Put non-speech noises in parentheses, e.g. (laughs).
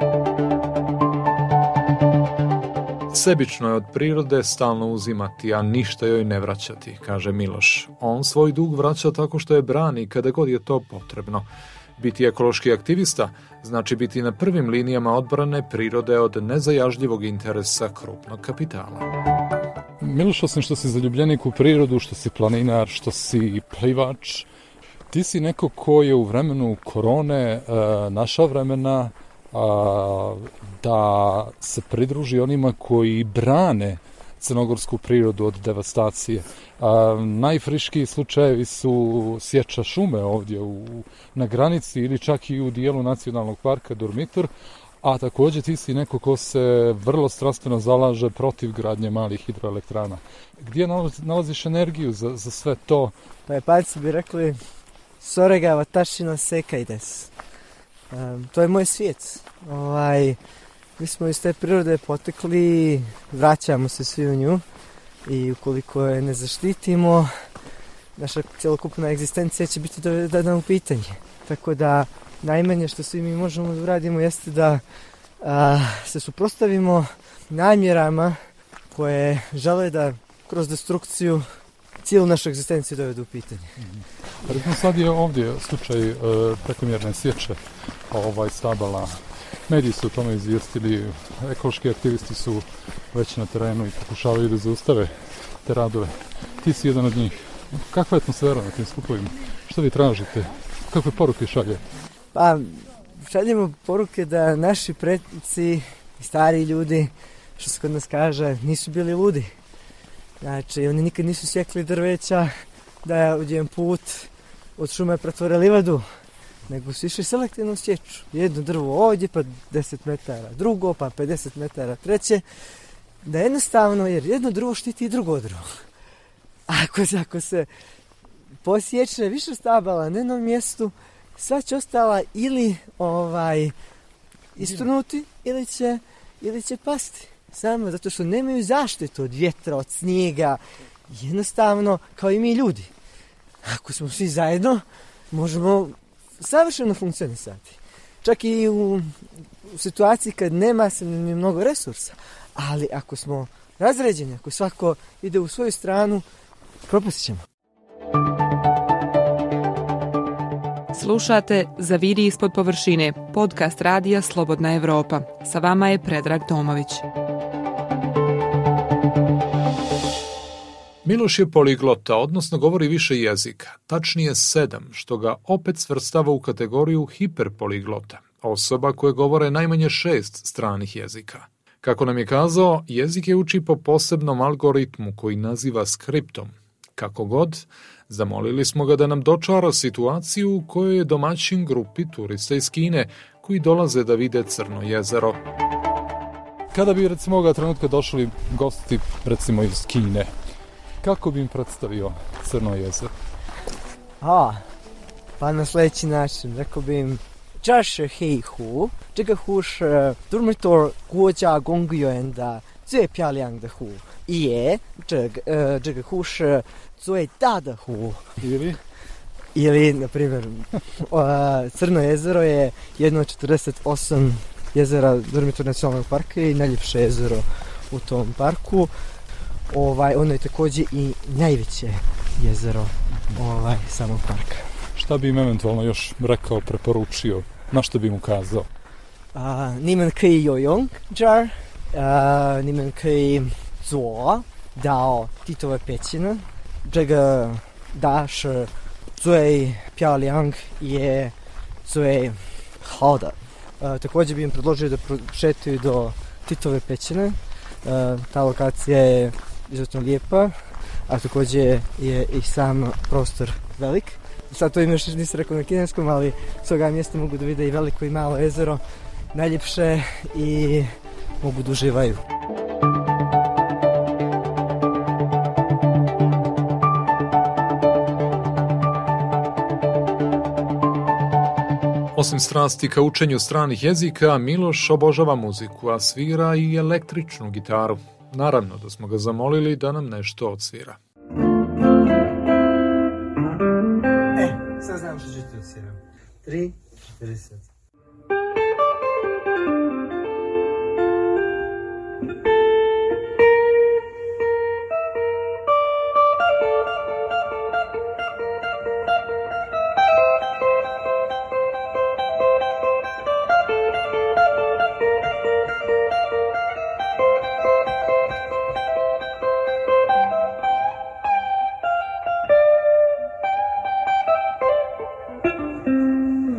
Sebično je od prirode stalno uzimati, a ništa joj ne vraćati, kaže Miloš. On svoj dug vraća tako što je brani kada god je to potrebno. Biti ekološki aktivista znači biti na prvim linijama odbrane prirode od nezajažljivog interesa krupnog kapitala. Miloš, osim što si zaljubljenik u prirodu, što si planinar, što si plivač, ti si neko ko je u vremenu korone eh, naša vremena a, da se pridruži onima koji brane crnogorsku prirodu od devastacije. A, najfriškiji slučajevi su sječa šume ovdje u, na granici ili čak i u dijelu nacionalnog parka Durmitor, a također ti si neko ko se vrlo strastveno zalaže protiv gradnje malih hidroelektrana. Gdje nalaziš energiju za, za sve to? Pa je palci bi rekli, Soregava, Tašina, Seka i des. Um, to je moj svijet. Ovaj, mi smo iz te prirode potekli, vraćamo se svi u nju i ukoliko je ne zaštitimo, naša cjelokupna egzistencija će biti dovedena u pitanje. Tako da najmanje što svi mi možemo da uradimo jeste da a, se suprostavimo namjerama koje žele da kroz destrukciju cijelu našu egzistenciju dovedu u pitanje. Mm sad je ovdje slučaj e, prekomjerne sječe ovaj stabala. Mediji su o tome izvijestili, ekološki aktivisti su već na terenu i pokušavaju da zaustave te radove. Ti si jedan od njih. Kakva je atmosfera na tim skupovima? Što vi tražite? Kakve poruke šalje? Pa, šaljemo poruke da naši prednici i stari ljudi, što se kod nas kaže, nisu bili ludi. Znači, oni nikad nisu sjekli drveća da je uđen put od šume pretvore livadu, nego su išli selektivno sječu. Jedno drvo ovdje, pa 10 metara drugo, pa 50 metara treće. Da jednostavno, jer jedno drvo štiti i drugo drvo. Ako, (laughs) ako se posjeće više stabala na jednom mjestu, sva će ostala ili ovaj istrunuti ili će, ili će pasti. Samo zato što nemaju zaštitu od vjetra, od snijega. Jednostavno, kao i mi ljudi. Ako smo svi zajedno, možemo savršeno funkcionisati. Čak i u, u situaciji kad nema se ni mnogo resursa. Ali ako smo razređeni, ako svako ide u svoju stranu, propustit ćemo. Slušate Zaviri ispod površine, podcast radija Slobodna Evropa. Sa vama je Predrag Tomović. Miloš je poliglota, odnosno govori više jezika, tačnije sedam, što ga opet svrstava u kategoriju hiperpoliglota, osoba koje govore najmanje šest stranih jezika. Kako nam je kazao, jezik je uči po posebnom algoritmu koji naziva skriptom. Kako god, Zamolili smo ga da nam dočara situaciju u kojoj je domaćin grupi turista iz Kine koji dolaze da vide Crno jezero. Kada bi recimo ovoga trenutka došli gosti recimo iz Kine, kako bi im predstavio Crno jezero? A, pa na sljedeći način, rekao bi im Čaš hej hu, čega huš e, durmitor guođa gongio enda zve pjaljang da hu. I je, e, čega huš e, zove tada hu. Ili? Ili, na primjer, Crno jezero je jedno od 48 jezera Dormitor nacionalnog parka i najljepše jezero u tom parku ovaj, ono je takođe i najveće jezero ovaj, samog parka. Šta bi im eventualno još rekao, preporučio, na što bi im ukazao? Uh, nimen kri jojong džar, nimen zuo, dao titove pećine, džega daš zuej pjaliang je zuej hoda. Također bi im predložio da šetuju do titove pećine, uh, ta lokacija je izuzetno lijepa, a također je i sam prostor velik. Sad to im još nisam rekao na kineskom, ali s ovoga mjesta mogu da vide i veliko i malo jezero najljepše i mogu da uživaju. Osim strasti ka učenju stranih jezika, Miloš obožava muziku, a svira i električnu gitaru. Naravno da smo ga zamolili da nam nešto odsvira. E, sad znam što ću ti odsviram. 3, 40.